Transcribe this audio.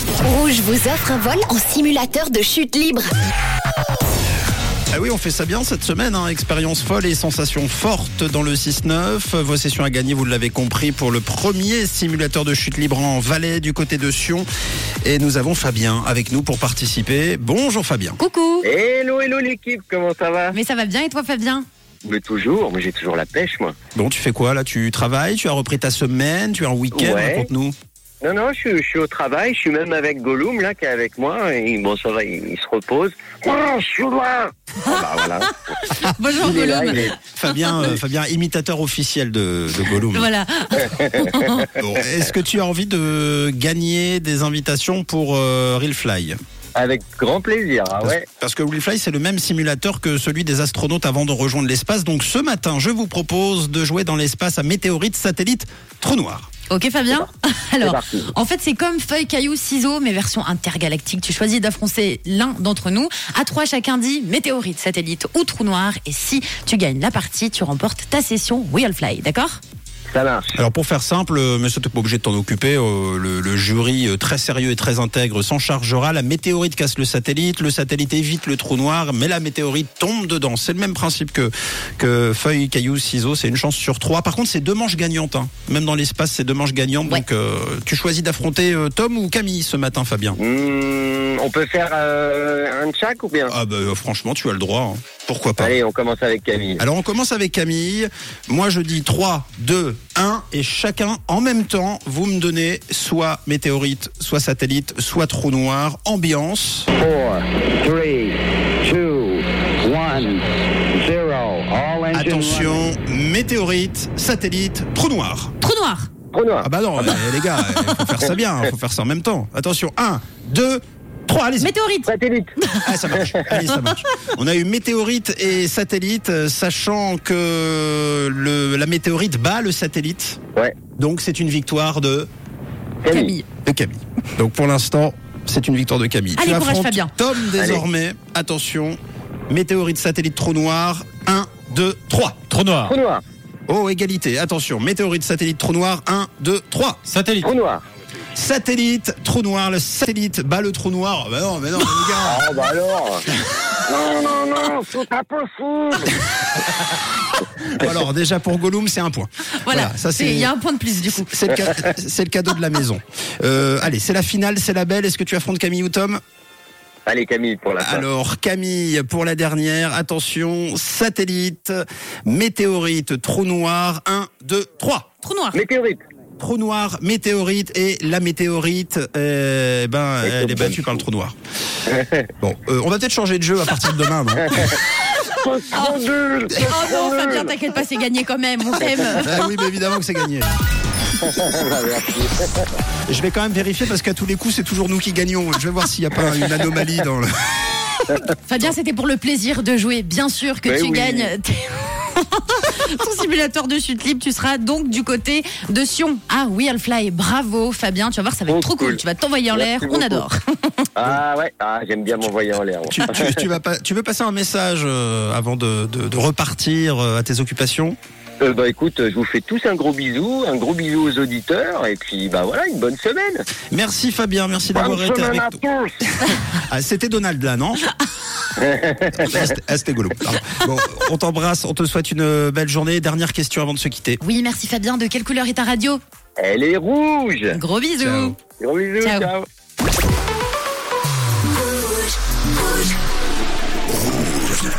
Rouge vous offre un vol en simulateur de chute libre. Ah oui, on fait ça bien cette semaine, hein. expérience folle et sensation forte dans le 6-9. Vos sessions à gagner, vous l'avez compris, pour le premier simulateur de chute libre en Valais du côté de Sion. Et nous avons Fabien avec nous pour participer. Bonjour Fabien. Coucou Hello, hello l'équipe, comment ça va Mais ça va bien et toi Fabien Mais toujours, mais j'ai toujours la pêche moi. Bon, tu fais quoi là Tu travailles Tu as repris ta semaine Tu as un week-end Ouais. Raconte-nous. Non, non, je, suis- je suis au travail, je suis même avec Gollum là qui est avec moi. Et bon, ça va, il, il se repose. Oh, je suis loin Ah, bah, voilà. Bonjour Il est là, Gollum il est- Fabien, euh, Fabien, imitateur officiel de, de Gollum. Voilà, Bon, Est-ce que tu as envie de gagner des invitations pour euh, Real Fly Avec grand plaisir, ah ouais. Parce que Willfly, c'est le même simulateur que celui des astronautes avant de rejoindre l'espace. Donc ce matin, je vous propose de jouer dans l'espace à météorites, satellites, trou noir. ok Fabien C'est Alors, parti. en fait c'est comme feuille, caillou, ciseaux, mais version intergalactique. Tu choisis d'affronter l'un d'entre nous. À trois chacun dit météorite, satellite ou trou noir. Et si tu gagnes la partie, tu remportes ta session We All Fly, d'accord Ça marche. Alors pour faire simple, euh, mais surtout pas obligé de t'en occuper, euh, le, le jury euh, très sérieux et très intègre s'en chargera. La météorite casse le satellite, le satellite évite le trou noir, mais la météorite tombe dedans. C'est le même principe que, que feuille, caillou, ciseaux, c'est une chance sur trois. Par contre, c'est deux manches gagnantes. hein. Même dans l'espace, c'est deux manches gagnantes. Ouais. Donc euh, tu choisis d'affronter euh, Tom ou Camille ce matin, Fabien Hmm, on peut faire euh, un tchac ou bien Ah bah euh, franchement, tu as le droit. hein. Pourquoi pas Allez, on commence avec Camille. Alors on commence avec Camille. Moi je dis 3, 2, 1 et chacun en même temps, vous me donnez soit météorite, soit satellite, soit trou noir, ambiance. 4, 3, 2, 1, 0. All engine Attention, météorite, satellite, trou noir. Trou noir Trou noir. Ah bah non, eh, les gars, eh, faut faire ça bien, faut faire ça en même temps. Attention, 1, 2, 3, allez-y. Météorite Satellite. Ah, ça marche. Allez, ça marche. On a eu météorite et satellite, euh, sachant que le, la météorite bat le satellite. Ouais. Donc c'est une victoire de, Camille. Camille de Camille. Donc pour l'instant, c'est une victoire de Camille. Allez, Tu courage, affrontes Fabien. Tom désormais. Attention. Météorite, satellite, trou noir. 1, 2, 3. Trou noir. Trou noir. Oh, égalité. Attention. Météorite, satellite, trou noir. 1, 2, 3. Satellite. Trou noir. Satellite, trou noir. Le satellite bat le trou noir. Bah non, mais non, les gars. Oh bah alors Non, non, non, c'est pas possible Alors déjà pour Gollum, c'est un point. Voilà, ça c'est- c'est. il y a un point de plus du coup. C'est le, ca- c'est le cadeau de la maison. Euh, allez, c'est la finale, c'est la belle. Est-ce que tu affrontes Camille ou Tom Allez Camille pour la fin. Alors, Camille, pour la dernière, attention, satellite, météorite, trou noir, 1, 2, 3. Trou noir Météorite. Trou noir, météorite et la météorite, euh, ben, Et elle est Tom battue Tom. par le trou noir. Bon, euh, on va peut-être changer de jeu à partir de demain. non Trop nul Oh non Fabien, t'inquiète pas, c'est gagné quand même, on t'aime Ah oui, mais évidemment que c'est gagné. Je vais quand même vérifier parce qu'à tous les coups, c'est toujours nous qui gagnons. Je vais voir s'il n'y a pas une anomalie dans le. Fabien, c'était pour le plaisir de jouer. Bien sûr que Mais tu Ben oui. gagnes tes- ton simulateur de chute libre. Tu seras donc du côté de Sion. Ah oui, I'll fly. Bravo, Fabien. Tu vas voir, ça va être Oh, trop cool. cool. Tu vas t'envoyer en l'air. Merci On beaucoup. adore. Ah ouais, ah, j'aime bien m'envoyer en l'air. moi. Tu, tu- tu vas pas, tu veux passer un message euh, avant de, de- de repartir euh, à tes occupations Euh, bah écoute, je vous fais tous un gros bisou, un gros bisou aux auditeurs, et puis bah voilà, une bonne semaine. Merci Fabien, merci d'avoir été avec nous. tous. Ah, c'était Donald là, non Ah, c'était- ah, C'était Gollum. Pardon. Bon, on t'embrasse, on te souhaite une belle journée. Dernière question avant de se quitter. Oui, merci Fabien. De quelle couleur est ta radio Elle est rouge. Gros bisous. Ciao. Gros bisous, Ciao. ciao.